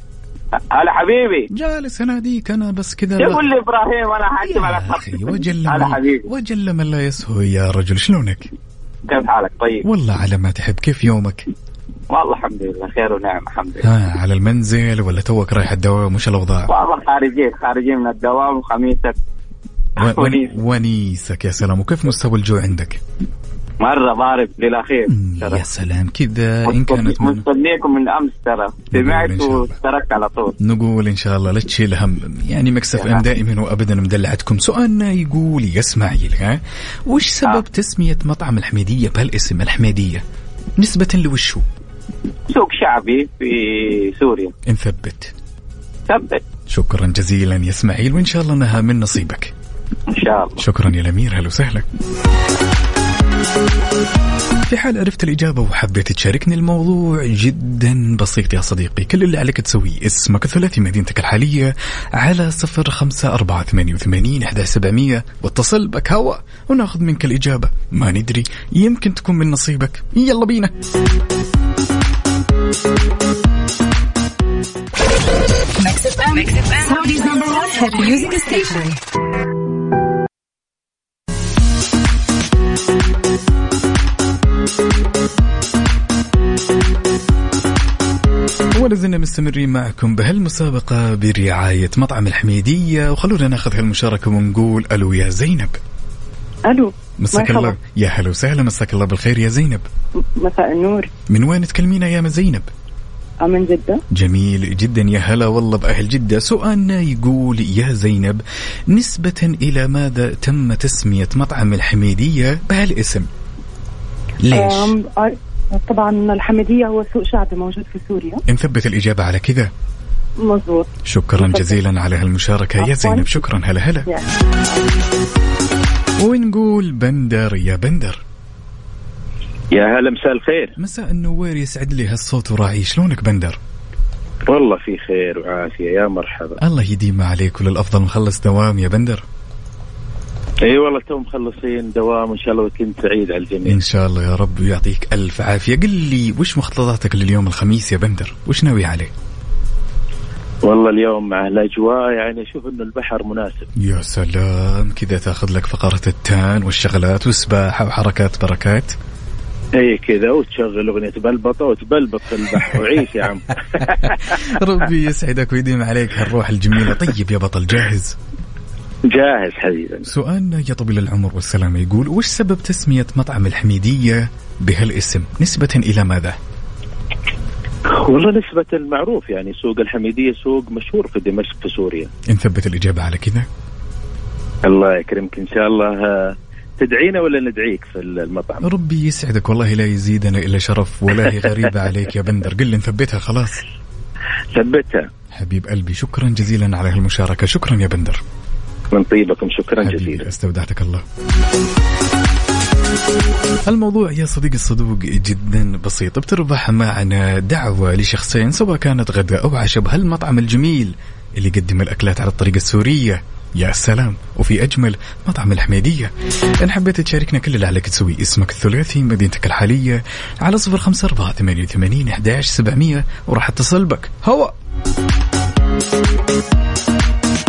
هلا حبيبي. جالس اناديك أنا بس كذا. يقول لي إبراهيم أنا حاكم على يا أخي وجل هلا من حبيبي. وجل من لا يسهو يا رجل شلونك؟ كيف حالك؟ طيب. والله على ما تحب كيف يومك؟ والله الحمد لله خير ونعم الحمد لله. ها على المنزل ولا توك رايح الدوام؟ وش الأوضاع؟ والله خارجين خارجين من الدوام وخميسك. ونيسك يا سلام. وكيف مستوى الجوع عندك؟ مرة ضارب للأخير. يا سلام. كذا إن كانت من مستنيكم من أمس ترى. سمعت. واشتركت على طول. نقول إن شاء الله لا تشيل هم. يعني مكسف إم دائما وابدا مدلعتكم. سؤالنا يقول يا إسماعيل ها وش سبب آه. تسمية مطعم الحميدية بهالاسم الحميدية؟ نسبة لوشو؟ سوق شعبي في سوريا. نثبت ثبت. شكرا جزيلا يا إسماعيل وإن شاء الله إنها من نصيبك. إن شاء الله. شكرا يا الأمير هلا وسهلا. في حال عرفت الإجابة وحبيت تشاركني الموضوع جدا بسيط يا صديقي. كل اللي عليك تسويه اسمك الثلاثي مدينتك الحالية على صفر خمسة أربعة ثمانية وثمانين إحدى سبعمية واتصل بك هوا وناخذ منك الإجابة. ما ندري يمكن تكون من نصيبك. يلا بينا. Saudi's number one hit music station. ولا زلنا مستمرين معكم بهالمسابقة برعاية مطعم الحميدية. وخلونا ناخذ هالمشاركة ونقول ألو يا زينب. ألو مساك. الله. يا هلا وسهلا مساك الله بالخير يا زينب. مساء النور. من وين تكلمينا يا زينب؟ من جدة؟ جميل جدا يا هلا والله بأهل جدة. سؤالنا يقول يا زينب نسبة إلى ماذا تم تسمية مطعم الحميدية بهالاسم؟ ليش؟ آه، طبعا الحميدية هو سوق شعبي موجود في سوريا. نثبت الإجابة على كذا. مزبوط شكرا نثبت. جزيلا على هالمشاركة يا. زينب. شكرا. هلا هلا. يعني ونقول بندر يا بندر. يا هلا مساء الخير. مساء النوير يسعد لي هالصوت وراعي. شلونك بندر؟ والله في خير وعافية. يا مرحبا. الله يديم عليك وللأفضل. مخلص دوام يا بندر. إي والله تو مخلصين دوام إن شاء الله ويكون سعيد على الجميع. إن شاء الله يا رب ويعطيك ألف عافية. قل لي وش مخططاتك لليوم الخميس يا بندر؟ وش ناوي عليه؟ والله اليوم مع الأجواء يعني أشوف إنه البحر مناسب. يا سلام كذا تاخذ لك فقرة التان والشغلات والسباحة وحركات بركات. إي كذا وتشغل أغنية بلبطة وتبلبط في البحر. وعيش يا عم. ربي يسعدك ويديم عليك هالروح الجميلة. طيب يا بطل جاهز؟ جاهز حبيبي سؤالنا يا طويل العمر والسلامة يقول وش سبب تسمية مطعم الحميدية بهالاسم؟ نسبة إلى ماذا؟ والله نسبة المعروف يعني سوق الحميدية سوق مشهور في دمشق في سوريا. نثبت الإجابة على كذا. الله يكرمك إن شاء الله. تدعينا ولا ندعيك في المطعم؟ ربي يسعدك والله لا يزيدنا إلا شرف ولا هي غريبة عليك يا بندر. قل لي نثبتها خلاص. ثبتها. حبيب قلبي شكرا جزيلا على هالمشاركة. شكرا يا بندر. من طيبكم. شكرا جزيلا. استودعتك الله. الموضوع يا صديقي الصدوق جدا بسيط. بتربح معنا دعوة لشخصين سواء كانت غداء أو عشاء بهالمطعم الجميل اللي يقدم الأكلات على الطريقة السورية. يا سلام. وفي أجمل مطعم الحميدية. إن حبيت تشاركنا كل اللي عليك تسوي اسمك الثلاثي مدينتك الحالية على صفر خمسة أربعة ثمانية وثمانين أحداش سبعمية وراح أتصل بك. هوا!